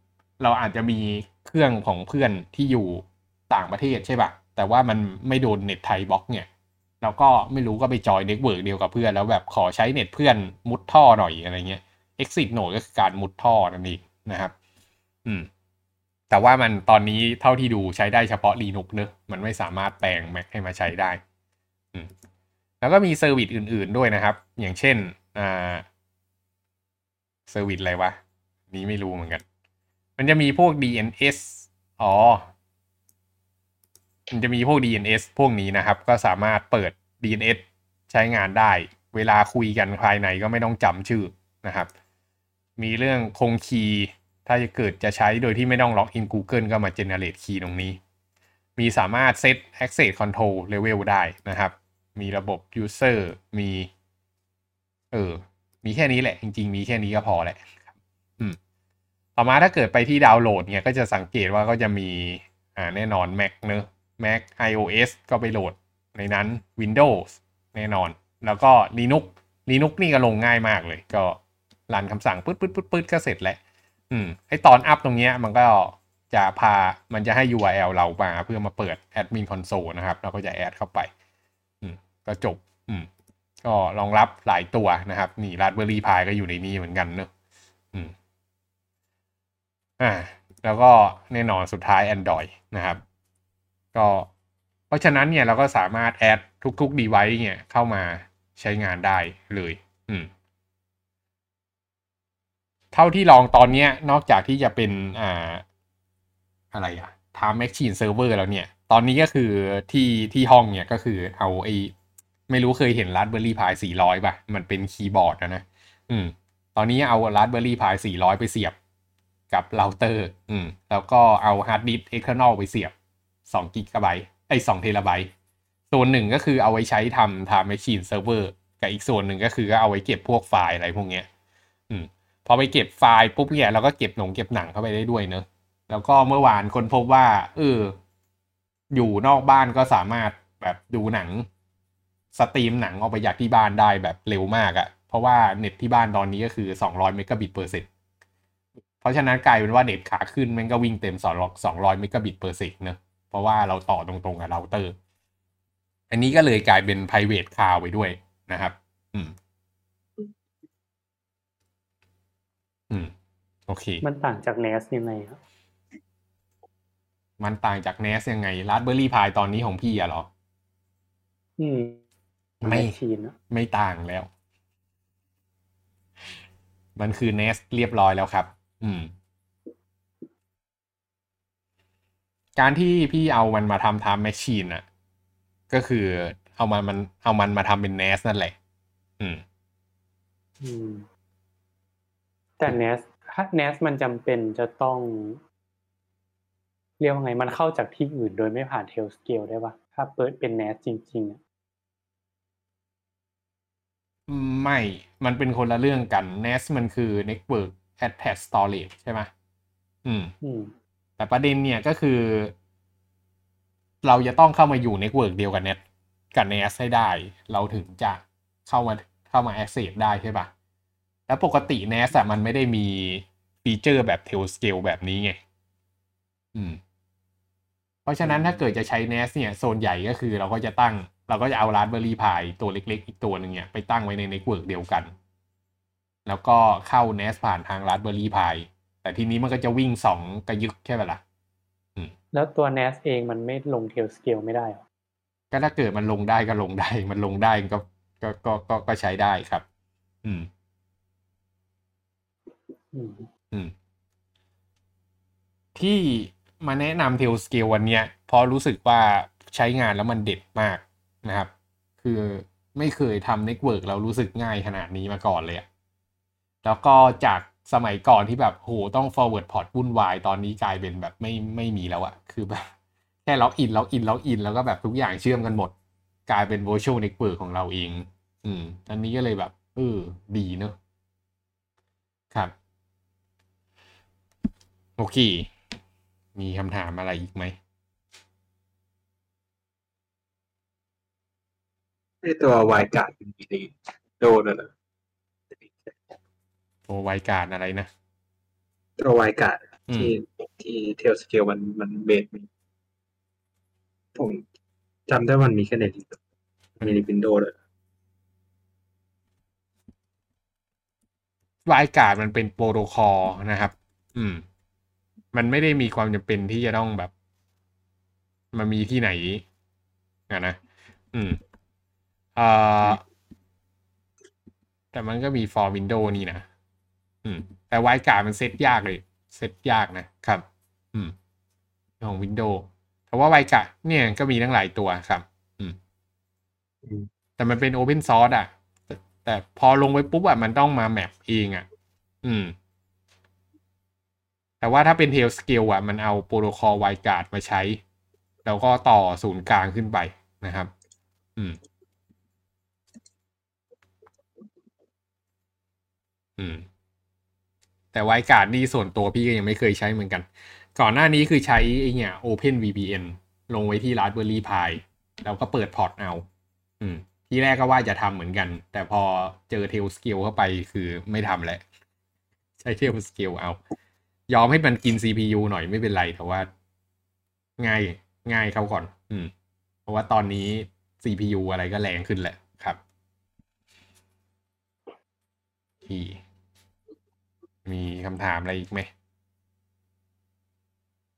เราอาจจะมีเครื่องของเพื่อนที่อยู่ต่างประเทศใช่ปะแต่ว่ามันไม่โดนเน็ตไทยบล็อกเนี่ยเราก็ไม่รู้ก็ไปจอยเน็ตเวิร์กเดียวกับเพื่อน แล้วแบบขอใช้เน็ตเพื่อนมุดท่อหน่อยอะไรเงี้ย exit node ก็คือการมุดท่อนั่นเองนะครับ อืม แต่ว่ามันตอนนี้เท่าที่ดูใช้ได้เฉพาะ Linux เนอะมันไม่สามารถแปลง Mac ให้มาใช้ได้ อืม แล้วก็มีเซอร์วิสอื่น ๆด้วยนะครับ อย่างเช่นอ่าเซอร์วิสอะไรวะ นี้ไม่รู้เหมือนกัน มันจะมีพวก DNS อ๋อ มันจะมีพวก DNS พวกนี้นะครับ ก็สามารถเปิด DNS ใช้งานได้ เวลาคุยกันภายในก็ไม่ต้องจำชื่อนะครับ มีเรื่องคงคีย์ถ้าจะเกิดจะใช้โดยที่ไม่ต้องล็อกอิน Google ก็มา generate key ตรงนี้ มีสามารถ set access control level ได้นะครับ มีระบบ user มี เออ มีแค่นี้แหละ จริง ๆ มีแค่นี้ก็พอแหละอืมต่อมาถ้าเกิดไปที่ดาวน์โหลดเนี่ยก็จะสังเกตว่าก็จะมี อ่า แน่นอน Mac เนอะ Mac iOS ก็ไปโหลดในนั้น Windows แน่นอน แล้วก็ Linux Linux นี่ก็ลงง่ายมากเลย ก็รันคำสั่งปึ๊ดปึ๊ดปึ๊ดปึ๊ดก็เสร็จแล้ว อืม ไอตอนอัพตรงเนี้ยมันก็จะพา มันจะให้ URL เรามาเพื่อมาเปิด Admin Console นะครับ เราก็จะแอดเข้าไป ก็จบ อืม ก็รองรับหลายตัวนะครับ นี่ Raspberry Pi ก็อยู่ในนี้เหมือนกันเนอะอืม อ่า แล้วก็แน่นอนสุดท้าย Android นะครับ ก็เพราะฉะนั้นเนี่ยเราก็สามารถแอดทุกๆ device เนี่ยเข้ามาใช้งานได้เลย อืมเท่าที่ลองตอนนี้นอกจากที่จะเป็นอ่าอะไรอะ Time Machine Server แล้วเนี่ย ตอนนี้ก็คือที่ที่ห้องเนี่ยก็คือเอาไอ ไม่รู้เคยเห็น Raspberry Pi 400ป่ะ มันเป็นคีย์บอร์ดนะนะ อืม ตอนนี้เอา Raspberry Pi 400ไปเสียบกับเราเตอร์ อืม แล้วก็เอาฮาร์ดดิสก์ external ไปเสียบ2กิกะไบต์ไอ้2เทราไบต์ส่วนหนึ่งก็คือเอาไว้ใช้ทำ Time Machine Server กับอีกส่วนหนึ่งก็คือก็เอาไว้เก็บพวกไฟล์อะไรพวกเนี้ย อืม พอไปเก็บไฟล์ปุ๊บเนี่ยเราก็เก็บหนงเก็บหนังเข้าไปได้ด้วยเนอะ แล้วก็เมื่อวานคนพบว่า เออ อยู่นอกบ้านก็สามารถแบบดูหนัง สตรีมหนังออกไปจากที่บ้านได้แบบเร็วมากอะ่ะ เพราะว่าเน็ตที่บ้านตอนนี้ก็คือ 200เมกะบิตเปอร์เซ็นต์เพราะฉะนั้นกลายเป็นว่าเน็ตขาขึ้นมันก็วิ่งเต็ม200เมกะบิตเปอร์เซ็นต์เนอะเพราะว่าเราต่อตรงๆกับเราเตอร์ อันนี้ก็เลยกลายเป็น private cloud ไปด้วยนะครับ อืม อืม โอเค มันต่างจาก NAS ยังไงครับมันต่างจาก NAS ยังไง Raspberry Pi ตอนนี้ของพี่อะเหรอ อืม ไม่ชีนอะไม่ต่างแล้ว มันคือ NAS เรียบร้อยแล้วครับ อืม การที่พี่เอามันมาทำ Time Machine อะก็คือเอามันมันเอามันมาทำเป็น NAS นั่นแหละ อืม อืม แต่ NAS ถ้า NAS มันจำเป็นจะต้องเรียกว่าไงมันเข้าจากที่อื่นโดยไม่ผ่าน Tailscale ได้ปะถ้าเปิดเป็น NAS จริงๆอะ ไม่ มันเป็นคนละเรื่องกัน NAS มันคือ Network Attached Storage ใช่ไหมอืมอืมแต่ประเด็นเนี่ยก็คือ เราจะต้องเข้ามาอยู่ Network เดียวกับ Net กับ NAS ให้ได้ เราถึงจะเข้ามาเข้ามา access ได้ใช่ปะแล้วปกติ NAS อะมันไม่ได้มีฟีเจอร์แบบ Tailscale แบบนี้ไง อืม เพราะฉะนั้นถ้าเกิดจะใช้ NAS เนี่ย โซนใหญ่ก็คือเราก็จะตั้ง เราก็จะเอา Raspberry Pi ตัวเล็ก ๆ อีกตัวหนึ่งเนี่ยไปตั้งไว้ใน Network เดียวกัน แล้วก็เข้า NAS ผ่านทาง Raspberry Pi แต่ทีนี้มันก็จะวิ่งสองกระยึกใช่ไหมล่ะแล้วตัว NAS เองมันไม่ลง Tailscale ไม่ได้เหรอก็ถ้าเกิดมันลงได้ก็ลงได้ มันลงได้ก็ก็ก็ก็ก็ใช้ได้ครับอืมอืม อืม ที่มาแนะนำเทลสเกลวันเนี้ยเพราะรู้สึกว่าใช้งานแล้วมันเด็ดมาก นะครับ คือไม่เคยทำเน็ตเวิร์กเรารู้สึกง่ายขนาดนี้มาก่อนเลยแล้วก็จากสมัยก่อนที่แบบโหต้อง forward port วุ่นวาย ตอนนี้กลายเป็นแบบไม่ไม่มีแล้วอะคือแบบแค่ล็อกอินล็อกอินล็อกอินแล้วก็แบบทุกอย่างเชื่อมกันหมด กลายเป็น virtual network ของเราเอง อืม อันนี้ก็เลยแบบเออดีเนอะครับ โอเค มีคำถามอะไรอีกไหม ไอตัววายการ์ดเป็นดีโดนอะนะโอไวการอะไรนะตัววายการ์ดอืมที่ที่เทลสเกลมันมันเบสมีผมจำได้ว่ามันมีแค่ในลิมีในวินโดว์เลยไวการ์ดมันเป็นโปรโตคอลนะครับ อืม มันไม่ได้มีความจำเป็นที่จะต้องแบบมามีที่ไหนอะนะ อืมเอ่อแต่มันก็มี for window นี่นะ อืม แต่ไวการ์ดมันเซตยากเลย เซตยากนะครับ อืม ของ Windows แต่ว่าไวกะเนี่ยก็มีทั้งหลายตัวครับ อืมอืมแต่มันเป็น Open Source อะแต่แต่พอลงไปปุ๊บอะมันต้องมาแมปเองอะ อืม แต่ว่าถ้าเป็น Tail Scale อะ มันเอาโปรโตคอลไวการ์ดมาใช้ แล้วก็ต่อศูนย์กลางขึ้นไปนะครับ อืม อืม แต่ไวการ์ดนี่ส่วนตัวพี่ก็ยังไม่เคยใช้เหมือนกัน ก่อนหน้านี้คือใช้ไอเนี่ย Open VPN ลงไว้ที่ Raspberry Pi แล้วก็เปิดพอร์ตเอา อืม ที่แรกก็ว่าจะทำเหมือนกัน แต่พอเจอ Tail Scale เข้าไปคือไม่ทำแล้ว ใช้ Tail Scale เอา ยอมให้มันกิน CPU หน่อยไม่เป็นไรแต่ว่า ง่ายง่ายเขาก่อน อืม เพราะว่าตอนนี้ CPU อะไรก็แรงขึ้นแหละครับที่ มีคำถามอะไรอีกไหม